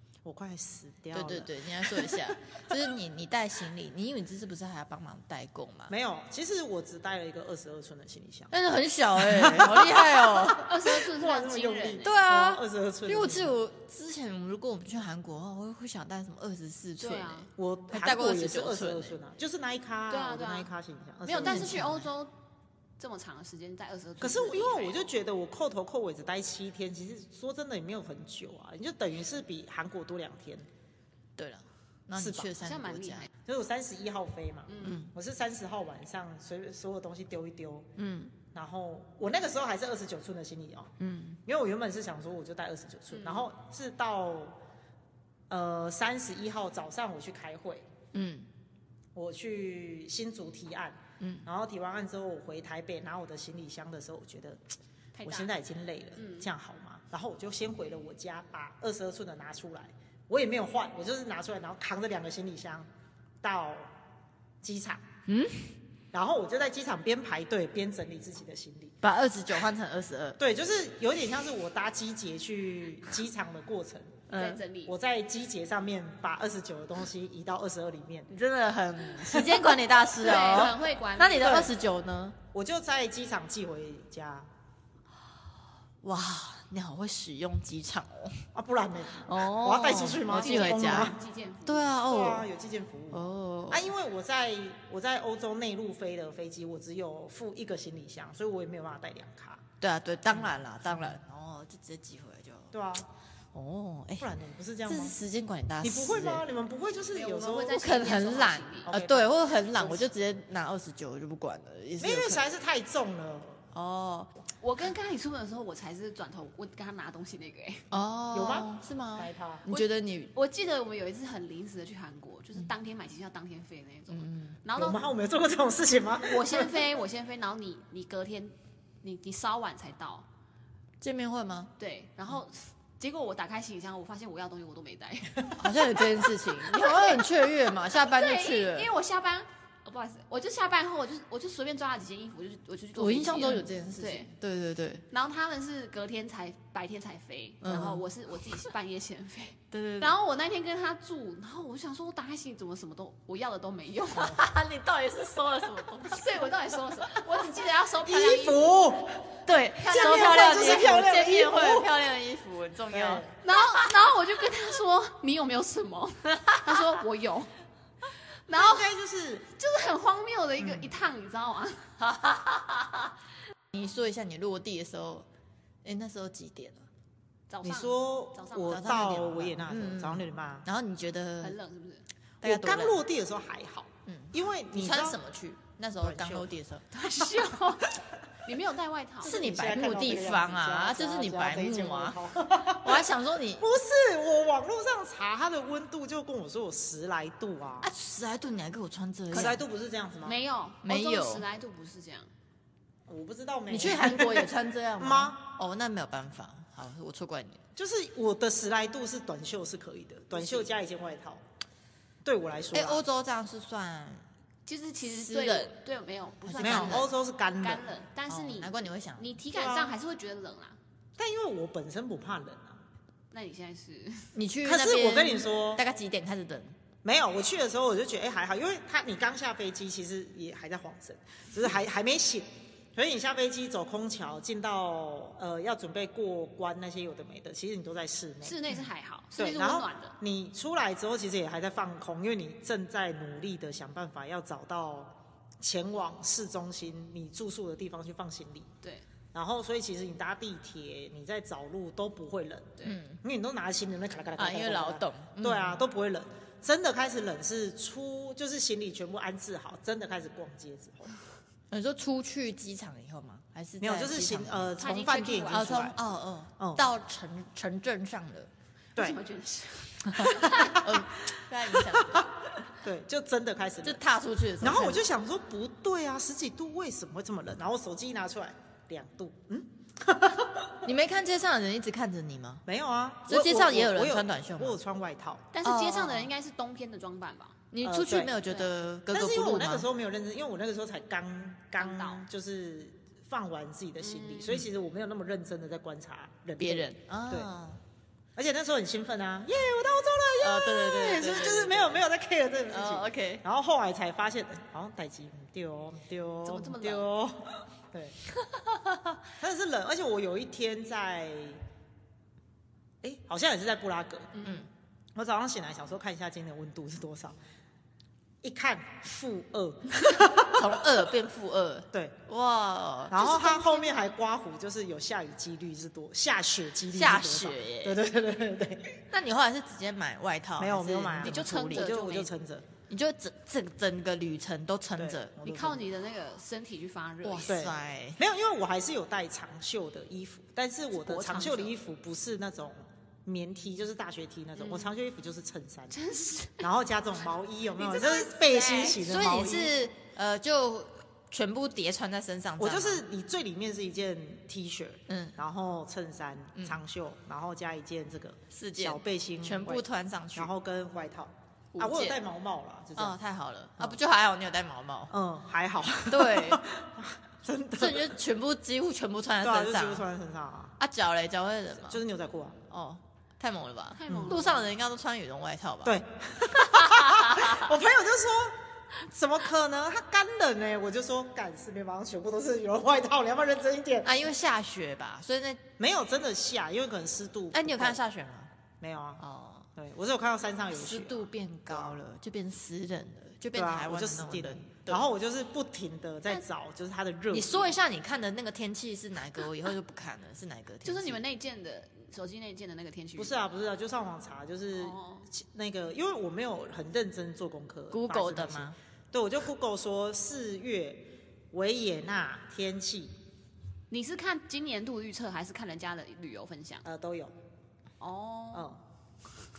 我快死掉对对，对，你来说一下，就是你你带行李，你因为你这次不是还要帮忙代购吗？没有，其实我只带了一个二十二寸的行李箱，但是很小哎、好厉害 哦！二十二寸是哇，很这么惊用人欸力，耶。对啊二十二寸的行李箱，因为我记得我之前，如果我们去韩国的话，我会想带什么二十四寸对哎啊，我还韩带过国也是29二十寸二欸寸啊，就是那一咖、对啊我的对啊那一咖行李箱，没有，但是22寸去欧洲这么长的时间带二十二寸，可是我因为我就觉得我扣头扣尾只待七天，其实说真的也没有很久啊，你就等于是比韩国多两天。对了，然后你是吧去了好三像个蛮国厉家，害的。所以我三十一号飞嘛，嗯，我是三十号晚上随便所有东西丢一丢，嗯然后我那个时候还是二十九寸的行李哦，嗯，因为我原本是想说我就带二十九寸，嗯然后是到呃三十一号早上我去开会，嗯，我去新竹提案，嗯，然后提完案之后我回台北拿我的行李箱的时候，我觉得哎太我大现在已经累了，嗯这样好吗？然后我就先回了我家，把二十二寸的拿出来，我也没有换，我就是拿出来，然后扛着两个行李箱到机场。嗯，然后我就在机场边排队边整理自己的行李。把二十九换成二十二，对，就是有点像是我搭机捷去机场的过程，在嗯，整理。我在机捷上面把二十九的东西移到二十二里面，你真的很 时间管理大师对，哦。很会管理。那你的对二十九呢？我就在机场寄回家哇，你好会使用机场哦。啊，不然呢？哦我要带出去吗我寄回寄家回。寄件服务对对啊，啊，哦，有寄件服务。哦啊，，因为我在我在欧洲内陆飞的飞机，我只有付一个行李箱，所以我也没有办法带两卡。对啊，对，当然啦，当然，哦，就直接寄回来就，对啊，哦，哎不，然呢？不是这样这是吗？时间管理大师，你不会吗哎？？你们不会就是欸没有有时候我们会我在可能很懒行李箱啊，收对，或者很懒，收我就直接拿二十九，我就不管了，也是没有，有因为实可在能是太重了。哦我跟刚才你出门的时候，我才是转头我跟他拿东西那个、欸。哦，有吗？是吗？哪一趴？你觉得你我记得我们有一次很临时的去韩国，就是当天买机票当天飞的那种。嗯然有后吗呢，？我没有做过这种事情 吗？我先飞，我先飞，然后你你隔天你你稍晚才到，见面会吗？对，然后。结果我打开行李箱，我发现我要的东西我都没带。好像有这件事情， 你好像很雀跃嘛，下班就 对，去因了为因。为我下班，哦不好意思，我就下班后，我就我就随便抓了几件衣服，我就去我就去做。我印象中有这件事情对，对对对然后他们是隔天才白天才飞，嗯然后我是我自己是半夜先飞。 对对对。然后我那天跟他住，然后我想说，我打开行李怎么什么都我要的都没有，你到底是收了什么东西？ 所以我到底收了什么？我只记得要收漂亮衣衣服，服，对，见收面漂会亮的就衣是服，漂亮的见面衣会服漂亮的衣服很重要。然后然后我就跟他说，你有没有什么？ 他说我有，然后应该就是就是很荒谬的一嗯个、一趟，你知道吗？你说一下你落地的时候，哎，那时候几点了？早上你说早上我早上六到点半维也纳的时候嗯早上六点半，然后你觉得很冷是不是？大概我多冷刚落地的时候还好，嗯因为你知穿道什么去？那时候刚落地的时候，太秀， 你没有带外套，是你白目的地方啊，这是你白目啊！ 我还想说你不是，我网络上查它的温度就跟我说有十来度啊啊，，十来度你还给我穿这十来样？度不是这样子吗？，没有没有十来度不是这样，我不知道没。你去韩国也穿这样吗吗？哦，那没有办法，好，我错怪你了。 就是我的十来度是短袖是可以的，短袖加一件外套，对我来说啊哎，啦，欧洲这样是算就是其实湿对冷我对没有不算没干有冷欧洲是干冷，干冷，但是哦你难怪你会想，你体感上还是会觉得冷啦。但因为我本身不怕冷啊。那你现在是你去可那是边我跟你说，大概几点开始冷？没有，我去的时候我就觉得哎、还好，因为他你刚下飞机其实也还在晃神，只是还还没醒。所以你下飞机走空桥进到呃要准备过关那些有的没的，其实你都在室内。室内是还好，室内对，是然后温暖的，你出来之后，其实也还在放空，因为你正在努力的想办法要找到前往市中心你住宿的地方去放行李。对然后，所以其实你搭地铁、你在找路都不会冷，对。嗯因为你都拿着行李那咔啦咔啦咔啊，啦咔啦咔啦。因为劳动，嗯对啊，都不会冷。真的开始冷是出，就是行李全部安置好，真的开始逛街之后，呃你说出去机场以后吗？还是没有，在就是机行场呃，他已从经饭进店已出经来哦，出从来了，哦哦嗯到城城镇上了，为对什么觉得是？呃， 被他影响，对， 就真的开始就冷。踏出去的时候。然后我就想说，不对啊，十几度为什么会这么冷？然后手机一拿出来，两度，嗯，你没看街上的人一直看着你吗？没有啊。所以我街上我也有我人我穿短袖吗我有穿外套，但是街上的人应该是冬天的装扮吧？你呃出去对没有觉得格但格是不因为入我那吗个时？候没有认真，因为我那个时候才刚刚到刚就是放完自己的行李，嗯所以其实我没有那么认真的在观察人别类人，啊，而且那时候很兴奋啊，耶，我到欧洲了，呃，对对对哦对，对就对，是对就是没有没有在 care 这种事情哦。，OK，然后后来才发现，哎好像待机丢哦丢哦，怎么这么冷丢哦？ 对，真的是冷，而且我有一天在，哎，好像也是在布拉格，嗯，我早上醒来想说看一下今天的温度是多少，一看负 二，从二变负二， 对，哇，哦然后它后面还刮胡，就是有下雨几率是多，下雪几率是多下少雪耶对对对对对对，那你后来是直接买外套？没有还是没有买啊怎么你就处撑理着我就我就没就撑着，你就整整整个旅程哦都撑对着，我就撑你靠着你的那个身体去发热哇，塞，没有，因为我还是有带长袖的衣服，但是我的国长长袖袖的衣服不是那种棉 T，就是大学 T 那嗯种，我长袖衣服就是衬 衫，真是然后加这种毛衣，有没有？你就真的是是背心型的所以毛衣。你是呃就全部叠穿在身上。我这就样吗是你最里面是一件 T 恤，嗯，然后衬衫、长袖，然后加一件这个四件小背心，嗯全部外穿上去，然后跟外套。五啊，我有件戴毛帽啦，就这哦，样。太好了啊！嗯？不就还好你有戴毛毛 嗯，还好，对，真的。 所以你就全部几乎全部穿对在啊，身就几乎上。穿在身上啊，啊，脚嘞，脚会冷吗就？是牛仔裤啊。哦，太猛了吧！太猛了。路上的人应该都穿羽绒外套吧？对，我朋友就说。怎么可能？他干冷呢、我就说，干市面马上全部都是羽绒外套，你要不要认真一点？啊，因为下雪吧，所以那没有真的下，因为可能湿度。哎，你有看到？下雪吗？没有啊，哦，对我是有看到山上有雪湿啊、度变高了，就变湿冷了，对就变啊，台我湾就的死那定种了冷。。然后我就是不停的在找，就是它的热度。你说一下你看的那个天气是哪个，我以后就不看了，是哪个天气？就是你们那件的手机那件的那个天气预不报是啊，不是啊，就上网查，就是哦那个，因为我没有很认真做功课。 Google 的发生那些吗？对，我就 Google 说四月维也纳天气，你是看今年度预测还是看人家的旅游分享？呃，都有，哦，嗯。